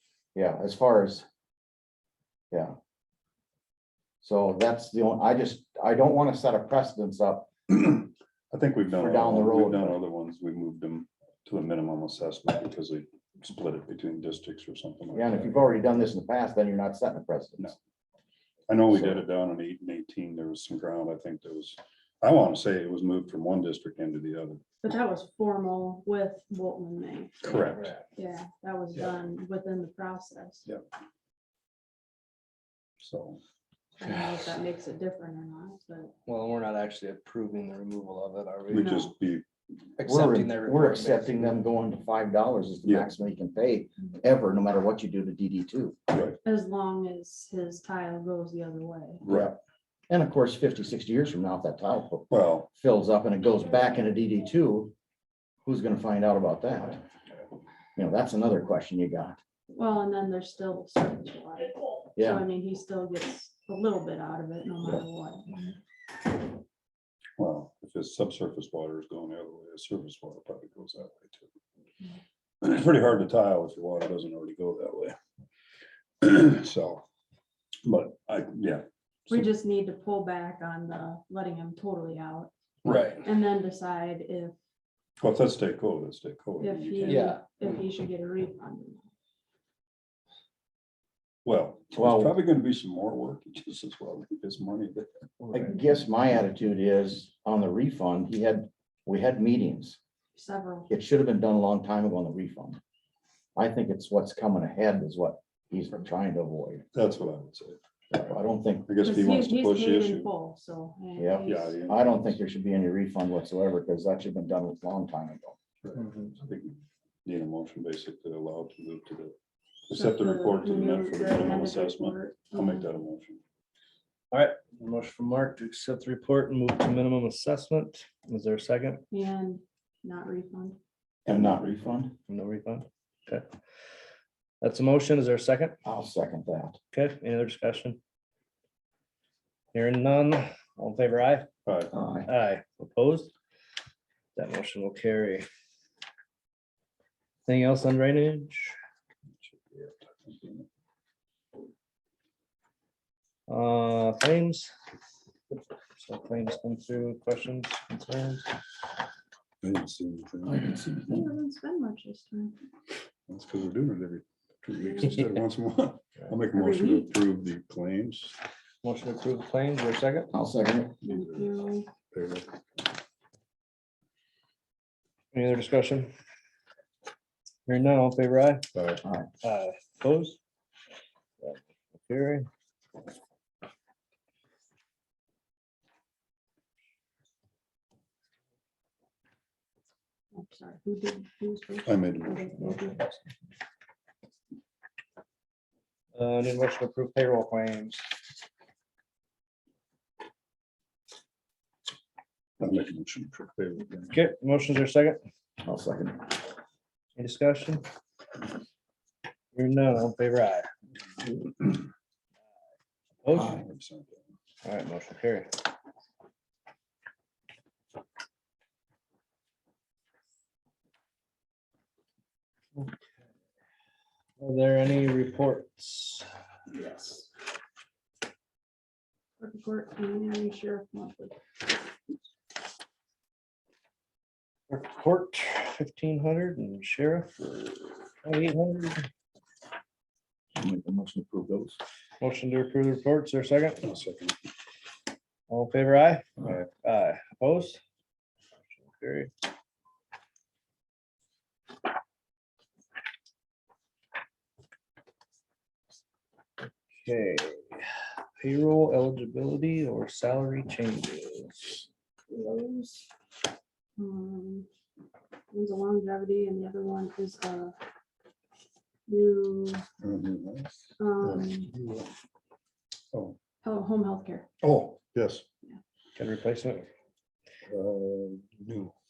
Yeah, as far as. Yeah. So that's the only, I just, I don't want to set a precedence up. I think we've done, For all- down the road, we've done but- other ones, we moved them to a minimum assessment because we split it between districts or something. like Yeah, And if that. you've already done this in the past, then you're not setting a precedence. I know we so- did it down on eight and eighteen, there was some ground, I think there was, I want to say it was moved from one district into the other. But that was formal with Bolton May. Correct. Yeah, that was Yeah. done within the process. So, I don't know if that makes it different or not, but. Well, we're not actually approving the removal of it, are we we? No. just be, We're, Accepting their. we're report, accepting them going to five dollars is the Yeah. maximum you can pay ever, no matter what you do to DD two. As long as his tile goes the other way. right, And of course, 50, 60 years from now, if that tile fo- well, fills up and it goes back into DD two, who's gonna find out about that? You know, that's another question you got. Well, and then there's still the surface water. So Yeah, I mean, he still gets a little bit out of it no matter what. well, if it's subsurface water is going the other way, the surface water probably goes that way too. Mm-hmm. It's pretty hard to tile if your water doesn't already go that way. So, but I, yeah. We So- just need to pull back on the letting him totally out Right, and then decide if, Well, if that's state code, that's state code. if You he, can't- Yeah. if he should get a refund. Well, Well- there's probably gonna be some more work, just as well, with this money, but I guess my attitude is on the refund, he had, we had meetings. Several, It should have been done a long time ago on the refund. I think it's what's coming ahead is what he's been trying to avoid. that's what I would say. I don't think, I guess because if he wants to he's push paid the in issue. full, so. I mean, Yeah. Yeah. he's- yeah. I don't think there should be any refund whatsoever, because that should have been done a long time ago. Mm-hmm. I think we Need a motion basically allowed to move to the, accept the report to the new- Medford the minimum amended assessment. report, I'll make mhm. that a motion. motion from Mark to accept the report and move to minimum assessment. Is there a second? And not refund. And not refund, No refund? Okay. That's a motion. Is there a second? I'll second that. Okay, any other discussion? Hearing none, all in favor, aye? All right, Aye. Aye, opposed? That motion will carry. Anything else on drainage? Uh, claims? So claims come through, questions, concerns? I didn't see anything. I didn't see He anything. doesn't spend much this time. That's because we're doing it every two weeks instead of once a month. I'll make a Every motion to week. approve the claims. Motion to approve claims, or second? I'll second it. Thank you. There, Any other discussion? Hearing none, all in favor aye? all right. Aye. Opposed? That will Carry. I'm sorry, who did, who's first? I made a motion. Okay, okay. Uh, need a motion to approve payroll claims. I'll make a motion to approve payroll claims. Okay, motions are second, I'll second it. any discussion? Hearing none, all in favor aye? Opposed? All right, motion carry. Okay. Are there any reports? Yes. Circuit Court, preliminary sheriff monthly. Court fifteen hundred and sheriff twenty-eight hundred. I'll make a motion to approve those. Motion to approve the reports, or second? I'll second. All in favor aye? Aye. Aye, opposed? Motion Carry. Okay, payroll eligibility or salary changes. those. Um, One's a longevity and the other one is a new, um, Oh, oh, home health care. oh, yes, Can replacement, uh, new,